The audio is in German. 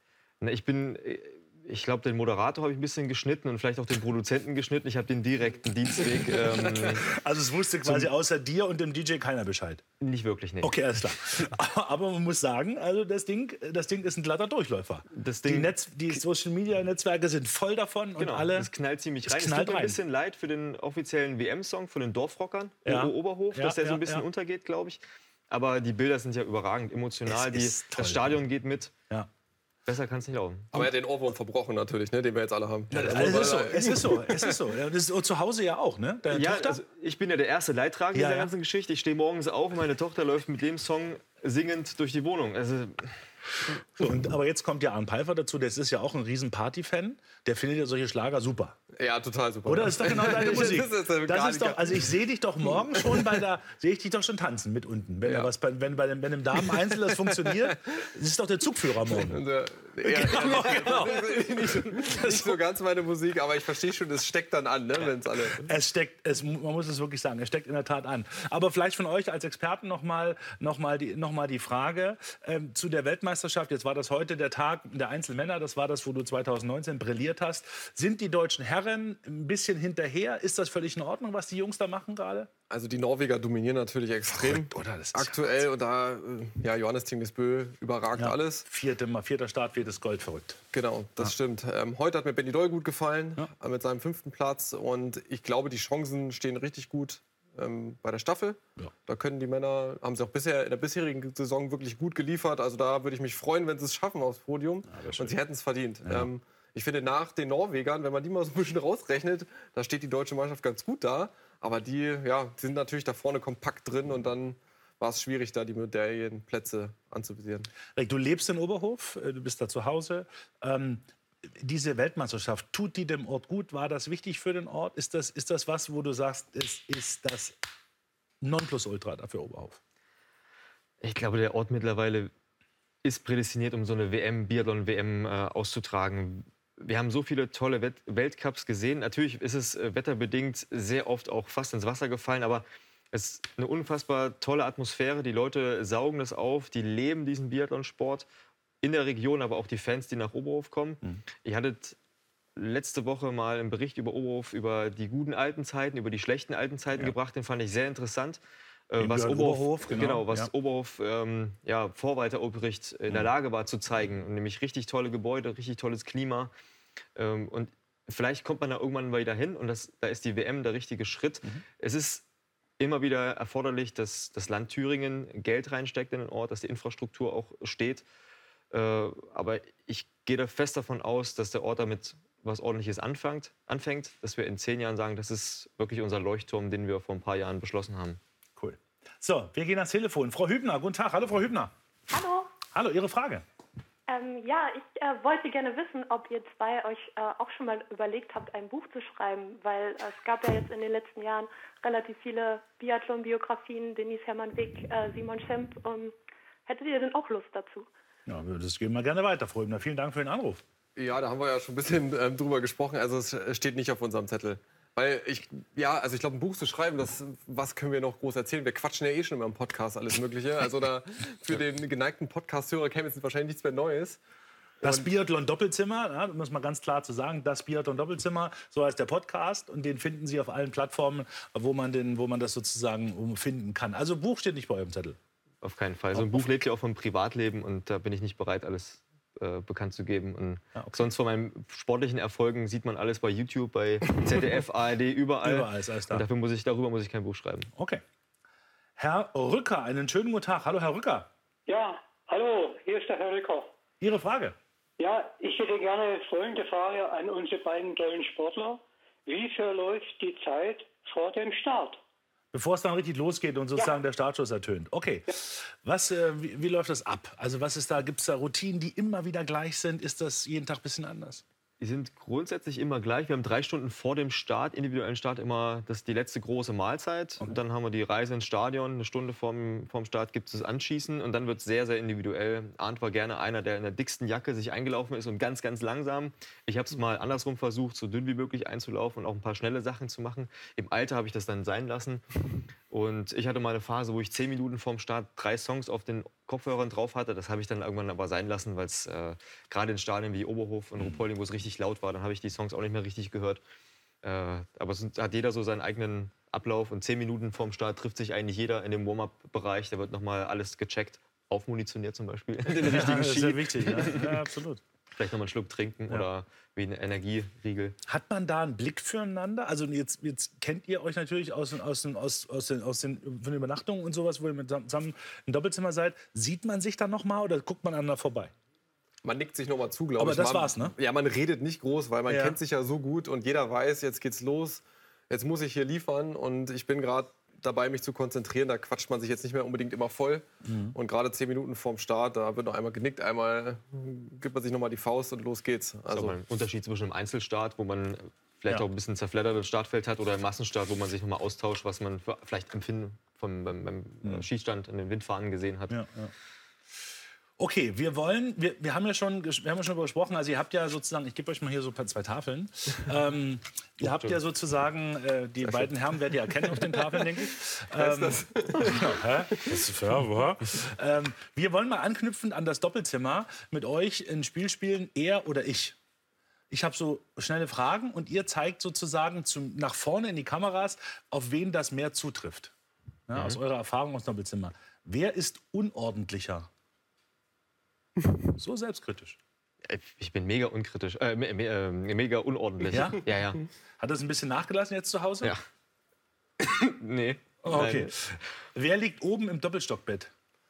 Na, ich bin, äh, ich glaube, den Moderator habe ich ein bisschen geschnitten und vielleicht auch den Produzenten geschnitten. Ich habe den direkten Dienstweg. Ähm, Also es wusste quasi außer dir und dem DJ keiner Bescheid. nicht wirklich, nee. Okay, alles klar. Aber man muss sagen, also das Ding, das Ding ist ein glatter Durchläufer. Das die, Ding- Netz, die Social Media Netzwerke sind voll davon Genau, und alle. das knallt ziemlich es rein. Es knallt tut mir ein bisschen leid für den offiziellen WM-Song von den Dorfrockern, Ja. Oberhof, Ja, dass der so ja, ein bisschen untergeht, glaube ich. Aber die Bilder sind ja überragend emotional. Es Die, das Stadion geht mit. Ja. Besser kann es nicht laufen. Aber er hat den Ohrwurm verbrochen natürlich, ne, den wir jetzt alle haben. Also es ist so, es ist so, es ist so. Ja, das ist zu Hause ja auch, ne? Deine Ja, Tochter? also ich bin ja der erste Leidtragende Ja, dieser ja. ganzen Geschichte. Ich stehe morgens auf und meine Tochter läuft mit dem Song singend durch die Wohnung. Also, so, und, aber jetzt kommt ja Arne Pfeiffer dazu, der ist ja auch ein riesen Party-Fan. Der findet ja solche Schlager super. Ja, total super. Oder? Das ist doch genau deine Das Musik. ist jetzt, äh, Das ist doch, also ich sehe dich doch morgen schon bei der, sehe ich dich doch schon tanzen mit unten. Wenn, Ja. da was bei, wenn bei dem, wenn im Damen-Einzel das funktioniert, das ist doch der Zugführer morgen. Ja, Genau, genau. Das ist nicht, nicht so ganz meine Musik, aber ich verstehe schon, es steckt dann an, ne, wenn es alle. Es steckt, es, man muss es wirklich sagen, es steckt in der Tat an. Aber vielleicht von euch als Experten nochmal noch mal die, noch mal die Frage ähm, zu der Weltmeisterschaft. Jetzt war das heute der Tag der Einzelmänner, das war das, wo du 2019 brilliert hast. Sind die deutschen Herren ein bisschen hinterher? Ist das völlig in Ordnung, was die Jungs da machen gerade? Also die Norweger dominieren natürlich extrem. Verrückt, oder? Ist ja Aktuell und da, äh, ja, Johannes Tingesbö überragt Ja, alles. Vierte, Mal- vierter Start, viertes Gold, verrückt. Genau, das stimmt. Ähm, heute hat mir Benny Doll gut gefallen äh, mit seinem fünften Platz und ich glaube, die Chancen stehen richtig gut ähm, bei der Staffel. Ja. Da können die Männer, haben sie auch bisher in der bisherigen Saison wirklich gut geliefert. Also da würde ich mich freuen, wenn sie es schaffen aufs Podium. und sie hätten es verdient. Ähm, ich finde, nach den Norwegern, wenn man die mal so ein bisschen rausrechnet, da steht die deutsche Mannschaft ganz gut da. Aber die, ja, die sind natürlich da vorne kompakt drin und dann war es schwierig, da die Medaillenplätze anzuvisieren. Rick, du lebst in Oberhof, äh, du bist da zu Hause. Ähm, diese Weltmeisterschaft, tut die dem Ort gut? War das wichtig für den Ort? Ist das, ist das was, wo du sagst, es ist das Nonplusultra dafür Oberhof? ich glaube, der Ort mittlerweile ist prädestiniert, um so eine WM, Biathlon-WM äh, auszutragen. Wir haben so viele tolle Welt Weltcups gesehen. Natürlich ist es äh, wetterbedingt sehr oft auch fast ins Wasser gefallen, aber es ist eine unfassbar tolle Atmosphäre. Die Leute saugen das auf, die leben diesen Biathlonsport in der Region, aber auch die Fans, die nach Oberhof kommen. Ihr hattet letzte Woche mal einen Bericht über Oberhof, über die guten alten Zeiten, über die schlechten alten Zeiten gebracht. Den fand ich sehr interessant. Äh, was Oberhof, Oberhof, genau, was ja. Oberhof ähm, ja, Vorreiter Obricht in der Lage war zu zeigen. Und nämlich richtig tolle Gebäude, richtig tolles Klima. Ähm, und vielleicht kommt man da irgendwann mal wieder hin und das, da ist die WM der richtige Schritt. Es ist immer wieder erforderlich, dass das Land Thüringen Geld reinsteckt in den Ort, dass die Infrastruktur auch steht. Äh, aber ich gehe da fest davon aus, dass der Ort damit was Ordentliches anfängt, anfängt, dass wir in zehn Jahren sagen, das ist wirklich unser Leuchtturm, den wir vor ein paar Jahren beschlossen haben. Cool. So, wir gehen ans Telefon. Frau Hübner, guten Tag. Hallo, Frau Hübner. Hallo. Hallo, Ihre Frage. Ähm, ja, ich äh, wollte gerne wissen, ob ihr zwei euch äh, auch schon mal überlegt habt, ein Buch zu schreiben, weil äh, es gab ja jetzt in den letzten Jahren relativ viele Biathlon-Biografien, Denise Hermann-Wick, äh, Simon Schemp. Ähm, hättet ihr denn auch Lust dazu? Ja, das gehen wir gerne weiter, Frau Hübner. Vielen Dank für den Anruf. Ja, da haben wir ja schon ein bisschen ähm, drüber gesprochen. Also es äh, steht nicht auf unserem Zettel. Weil ich, ja, also ich glaube, ein Buch zu schreiben, das, was können wir noch groß erzählen? Wir quatschen ja eh schon immer im Podcast alles Mögliche. Also da für den geneigten Podcast-Hörer käme jetzt wahrscheinlich nichts mehr Neues. Das Biathlon Doppelzimmer, ja, es mal ganz klar zu sagen, das Biathlon Doppelzimmer, so heißt der Podcast und den finden Sie auf allen Plattformen, wo man, den, wo man das sozusagen finden kann. Also Buch steht nicht bei eurem Zettel. Auf keinen Fall. So ein Buch lebt ja auch vom Privatleben und da bin ich nicht bereit, alles äh, bekannt zu geben. Und sonst von meinen sportlichen Erfolgen sieht man alles bei YouTube, bei ZDF, ARD, überall. Überall ist alles da. Und dafür muss ich, darüber muss ich kein Buch schreiben. Okay. Herr Rücker, einen schönen guten Tag. Hallo, Herr Rücker. Ja, hallo, hier ist der Herr Rücker. Ihre Frage. Ja, ich hätte gerne folgende Frage an unsere beiden tollen Sportler. Wie verläuft die Zeit vor dem Start? Bevor es dann richtig losgeht und sozusagen der Startschuss ertönt. Okay. Was, äh, wie, wie läuft das ab? Also was ist da? Gibt es da Routinen, die immer wieder gleich sind? Ist das jeden Tag ein bisschen anders? Die sind grundsätzlich immer gleich. Wir haben drei Stunden vor dem Start, individuellen Start, immer das ist die letzte große Mahlzeit. Und dann haben wir die Reise ins Stadion. Eine Stunde vorm, vorm Start gibt es das Anschießen. Und dann wird es sehr, sehr individuell. Arndt war gerne einer, der in der dicksten Jacke sich eingelaufen ist und ganz, ganz langsam. Ich habe es mal andersrum versucht, so dünn wie möglich einzulaufen und auch ein paar schnelle Sachen zu machen. Im Alter habe ich das dann sein lassen. Und ich hatte mal eine Phase, wo ich zehn Minuten vorm Start drei Songs auf den Kopfhörern drauf hatte. Das habe ich dann irgendwann aber sein lassen, weil es äh, gerade in Stadien wie Oberhof und Ruhpolding, wo es richtig laut war, dann habe ich die Songs auch nicht mehr richtig gehört. Äh, aber es hat jeder so seinen eigenen Ablauf und zehn Minuten vorm Start trifft sich eigentlich jeder in dem Warm-up-Bereich. Da wird nochmal alles gecheckt, aufmunitioniert zum Beispiel. Den richtigen Ja, das ist sehr wichtig. Ja, ja absolut. Vielleicht nochmal einen Schluck trinken Ja. oder wie ein Energieriegel. Hat man da einen Blick füreinander? Also jetzt, jetzt kennt ihr euch natürlich aus, den- aus, den- aus, aus, den, aus den, von den Übernachtungen und sowas, wo ihr mit zusammen im Doppelzimmer seid. Sieht man sich dann noch mal oder guckt man aneinander vorbei? Man nickt sich noch mal zu, glaube Aber ich. das man, war's, ne? Ja, man redet nicht groß, weil man Ja. kennt sich ja so gut und jeder weiß, jetzt geht's los, jetzt muss ich hier liefern und ich bin gerade dabei, mich zu konzentrieren. Da quatscht man sich jetzt nicht mehr unbedingt immer voll. Mhm. Und gerade zehn Minuten vorm Start, da wird noch einmal genickt, einmal gibt man sich noch mal die Faust und los geht's. Das ist auch Also ein Unterschied zwischen einem Einzelstart, wo man vielleicht Ja. auch ein bisschen zerfleddertes Startfeld hat, oder einem Massenstart, wo man sich nochmal austauscht, was man für vielleicht Empfinden vom, beim, beim äh, Schießstand in den Windfahnen gesehen hat. Ja, ja. Okay, wir wollen, wir, wir haben ja schon, wir haben ja schon darüber gesprochen, also ihr habt ja sozusagen, ich gebe euch mal hier so ein paar zwei Tafeln. ähm, ihr habt ja sozusagen, äh, die beiden Herren werdet ihr erkennen auf den Tafeln, denke ich. Ähm, das? Hä? Das ist für, ähm, wir wollen mal anknüpfen an das Doppelzimmer mit euch ein Spiel spielen, er oder ich. Ich habe so schnelle Fragen und ihr zeigt sozusagen zum, nach vorne in die Kameras, auf wen das mehr zutrifft. Ja, Aus eurer Erfahrung aus dem Doppelzimmer. Wer ist unordentlicher? So selbstkritisch. Äh, Ich bin mega unkritisch, äh, me, me, äh, mega unordentlich. Ja? Ja, ja. Hat das ein bisschen nachgelassen jetzt zu Hause? Ja. nee. Oh, okay. Nein. Wer liegt oben im Doppelstockbett?